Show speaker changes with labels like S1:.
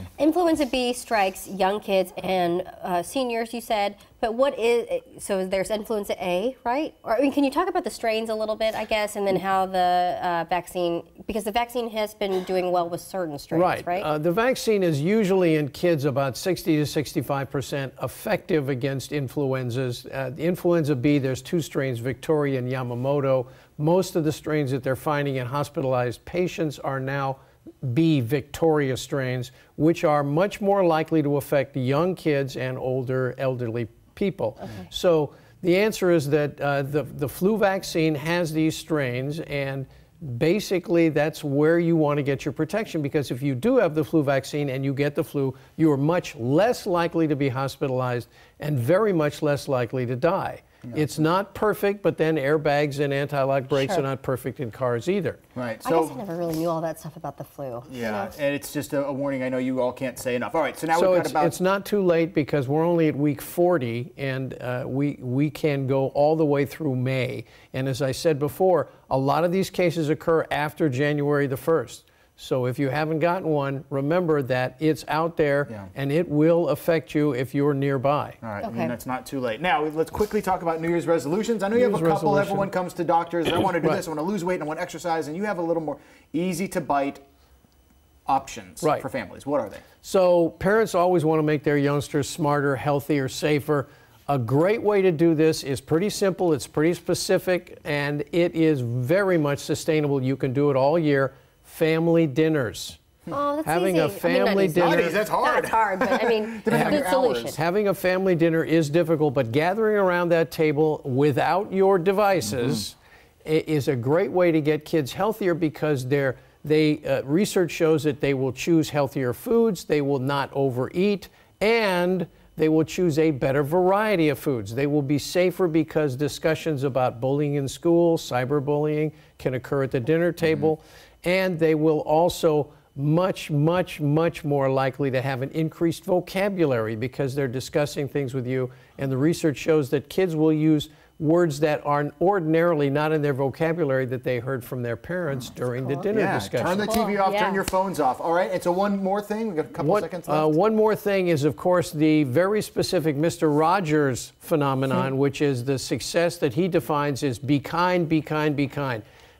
S1: Influenza B strikes young kids and uh, seniors, you said. But what is so? There's influenza A, right? Or I mean, can you talk about the strains a little bit, I guess, and then how the uh, vaccine, because the vaccine has been doing well with certain strains, right?
S2: Right. Uh, the vaccine is usually in kids about 60 to 65 percent effective against influenzas. Uh, the influenza B, there's two strains, Victoria and Yamagata. Most of the strains that they're finding in hospitalized patients are now B Victoria strains, which are much more likely to affect young kids and older elderly people. So the answer is that uh, the, the flu vaccine has these strains, and basically that's where you want to get your protection because if you do have the flu vaccine and you get the flu, you are much less likely to be hospitalized and very much less likely to die. It's not perfect, but then airbags and anti-lock brakes
S1: Sure.
S2: are not perfect in cars either.
S3: Right.
S1: I guess I never really knew all that stuff about the flu. you
S3: Yeah,
S1: know?
S3: and it's just a, a warning. I know you all can't say enough. All right, so now
S2: So
S3: we've got
S2: it's,
S3: about
S2: it's not too late because we're only at week 40 and uh, we, we can go all the way through May. And as I said before, a lot of these cases occur after January the 1st. So if you haven't gotten one, remember that it's out there
S3: Yeah.
S2: and it will affect you if you're nearby.
S3: All right, I
S1: Okay.
S3: mean, it's not too late. Now, let's quickly talk about New Year's resolutions. I know you have
S2: New
S3: a couple.
S2: resolution.
S3: Everyone comes to doctors. I want to do
S2: Right.
S3: this. I want to lose weight. and I want to exercise. And you have a little more easy to bite options
S2: Right.
S3: for families. What are they?
S2: So parents always want to make their youngsters smarter, healthier, safer. A great way to do this is pretty simple, it's pretty specific, and it is very much sustainable. You can do it all year. Family dinners.
S1: Oh, that's
S2: Having
S1: easy.
S2: a
S1: I mean, not
S2: family
S1: easy.
S2: dinner-
S3: Not easy, that's hard.
S1: That's hard, but I mean,
S3: Depends
S1: good
S3: your
S1: solution.
S3: hours.
S2: Having a family dinner is difficult, but gathering around that table without your devices i- is a great way to get kids healthier because they're, they, uh, research shows that they will choose healthier foods, they will not overeat, and they will choose a better variety of foods. They will be safer because discussions about bullying in school, cyberbullying can occur at the dinner table, and they will also much, much, much more likely to have an increased vocabulary because they're discussing things with you. And the research shows that kids will use words that are ordinarily not in their vocabulary that they heard from their parents during the dinner
S3: yeah,
S2: discussion.
S3: turn the TV off,
S1: Yeah.
S3: turn your phones off. All right, and so one more thing. We've got a couple
S2: What-
S3: seconds
S2: uh,
S3: left.
S2: one more thing is, of course, the very specific Mr. Rogers phenomenon, which is the success that he defines as be kind, be kind, be kind.